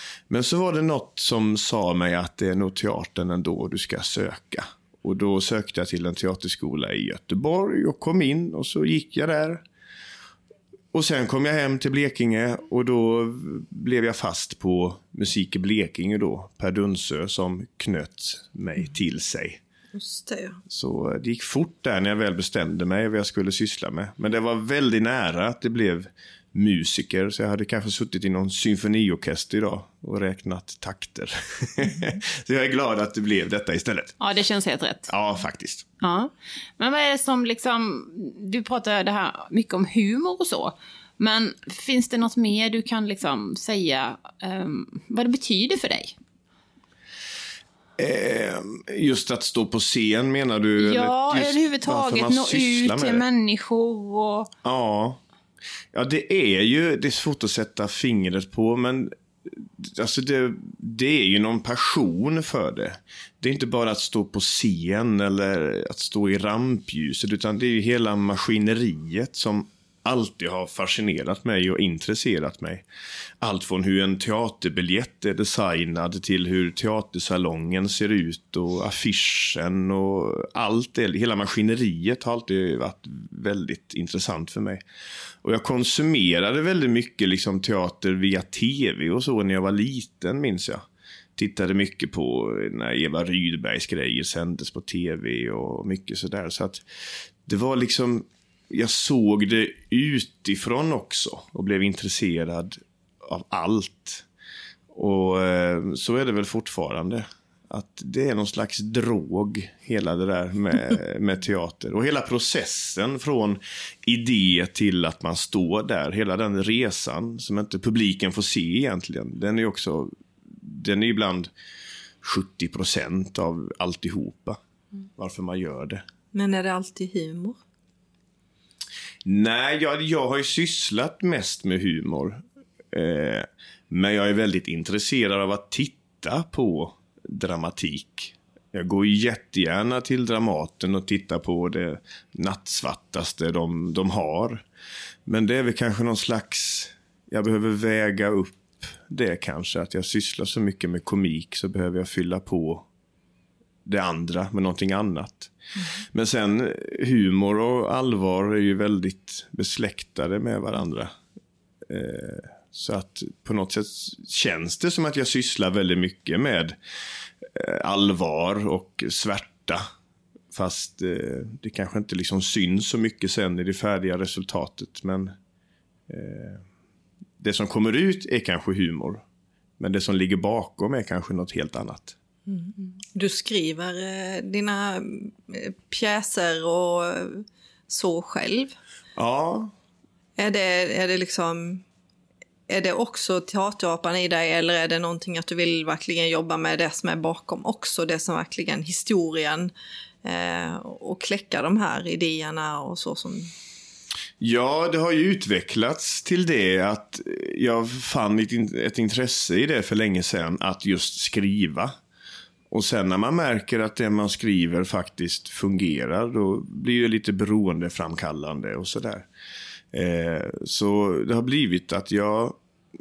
Men så var det något som sa mig att det är nog teatern ändå du ska söka. Och då sökte jag till en teaterskola i Göteborg och kom in och så gick jag där. Och sen kom jag hem till Blekinge och då blev jag fast på Musik i Blekinge då. Per Dunsö som knöt mig till sig. Just det. Så det gick fort där när jag väl bestämde mig vad jag skulle syssla med. Men det var väldigt nära att det blev musiker. Så jag hade kanske suttit i någon symfoniorkester idag och räknat takter. så jag är glad att det blev detta istället. Ja, det känns helt rätt. Ja, faktiskt. Ja. Men vad är det som liksom, du pratar det här mycket om humor och så. Men finns det något mer du kan liksom säga ehm, vad det betyder för dig? Eh, just att stå på scen menar du? Ja, Eller överhuvudtaget nå ut till det? människor och... Ja. Ja, det är ju, det är svårt att sätta fingret på, men alltså det, det är ju någon passion för det. Det är inte bara att stå på scen eller att stå i rampljuset, utan det är ju hela maskineriet som alltid har fascinerat mig och intresserat mig. Allt från hur en teaterbiljett är designad till hur teatersalongen ser ut och affischen och allt det. Hela maskineriet har alltid varit väldigt intressant för mig. Och jag konsumerade väldigt mycket liksom teater via tv och så när jag var liten, minns jag. Tittade mycket på när Eva Rydbergs grejer sändes på tv och mycket sådär. Så att det var liksom, jag såg det utifrån också och blev intresserad av allt. Och eh, så är det väl fortfarande. Att det är någon slags drog, hela det där med, med teater. Och hela processen från idé till att man står där. Hela den resan som inte publiken får se egentligen. Den är också, den är ibland 70 procent av alltihopa. Varför man gör det. Men är det alltid humor? Nej, jag, jag har ju sysslat mest med humor. Eh, men jag är väldigt intresserad av att titta på dramatik. Jag går jättegärna till Dramaten och tittar på det nattsvartaste de, de har. Men det är väl kanske någon slags jag behöver väga upp det kanske. Att jag sysslar så mycket med komik så behöver jag fylla på det andra med någonting annat. Men sen humor och allvar är ju väldigt besläktade med varandra. Eh, så att på något sätt känns det som att jag sysslar väldigt mycket med eh, allvar och svärta. Fast eh, det kanske inte liksom syns så mycket sen i det färdiga resultatet. Men eh, det som kommer ut är kanske humor. Men det som ligger bakom är kanske något helt annat. Du skriver eh, dina eh, pjäser och eh, så själv. Ja, Är det, är det liksom... Är det också teaterapan i dig eller är det någonting att du vill verkligen jobba med det som är bakom också? Det som verkligen historien eh, och kläcka de här idéerna och så som... Ja, det har ju utvecklats till det att jag fann ett, ett intresse i det för länge sedan att just skriva. Och sen när man märker att det man skriver faktiskt fungerar, då blir det lite beroendeframkallande och sådär. Eh, så det har blivit att jag,